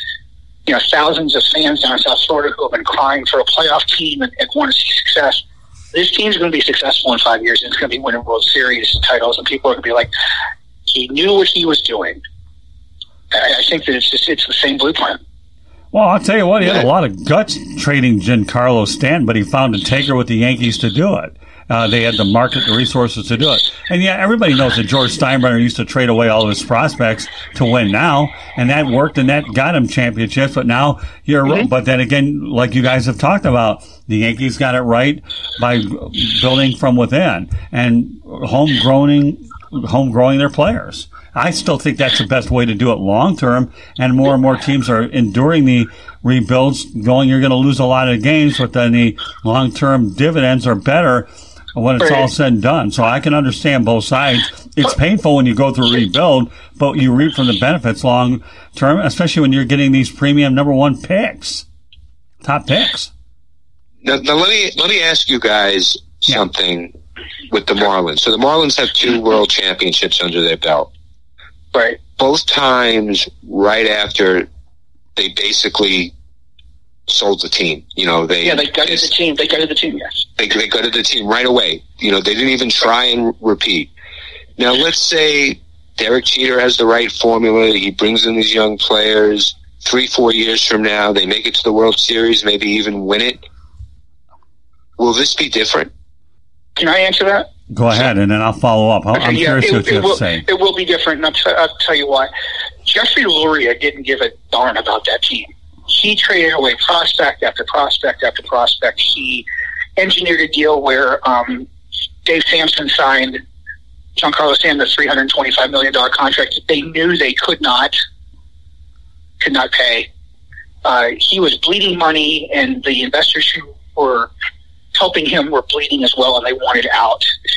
you know thousands of fans down in South Florida who have been crying for a playoff team and, and want to see success. This team's going to be successful in five years, and it's going to be winning World Series titles, and people are going to be like, he knew what he was doing. I, I think that it's just it's the same blueprint. Well, I'll tell you what, he had a lot of guts trading Giancarlo Stanton, but he found a taker with the Yankees to do it. Uh, they had the market, the resources to do it. And yeah, everybody knows that George Steinbrenner used to trade away all of his prospects to win now, and that worked and that got him championships. But now you're, mm-hmm. but then again, like you guys have talked about, the Yankees got it right by building from within and homegrowing, homegrowing their players. I still think that's the best way to do it long term. And more and more teams are enduring the rebuilds, going, you're going to lose a lot of games, but then the long term dividends are better when it's all said and done. So I can understand both sides. It's painful when you go through a rebuild, but you reap from the benefits long term, especially when you're getting these premium number one picks, top picks. Now, now let me let me ask you guys yeah. something with the Marlins. So the Marlins have two World Championships under their belt. Right. Both times, right after they basically sold the team. You know, they yeah they gutted the team. They gutted the team. Yes, they they gutted the team right away. You know, they didn't even try and repeat. Now, let's say Derek Jeter has the right formula. He brings in these young players. Three, four years from now, they make it to the World Series, maybe even win it. Will this be different? Can I answer that? Go ahead, and then I'll follow up. I'm curious it, what you have will, to say. It will be different, and I'll, t- I'll tell you why. Jeffrey Loria didn't give a darn about that team. He traded away prospect after prospect after prospect. He engineered a deal where um, Dave Samson signed John Carlos Giancarlo Stanton's $325 million contract they knew they could not could not pay. Uh, he was bleeding money, and the investors who were helping him were bleeding as well, and they wanted out.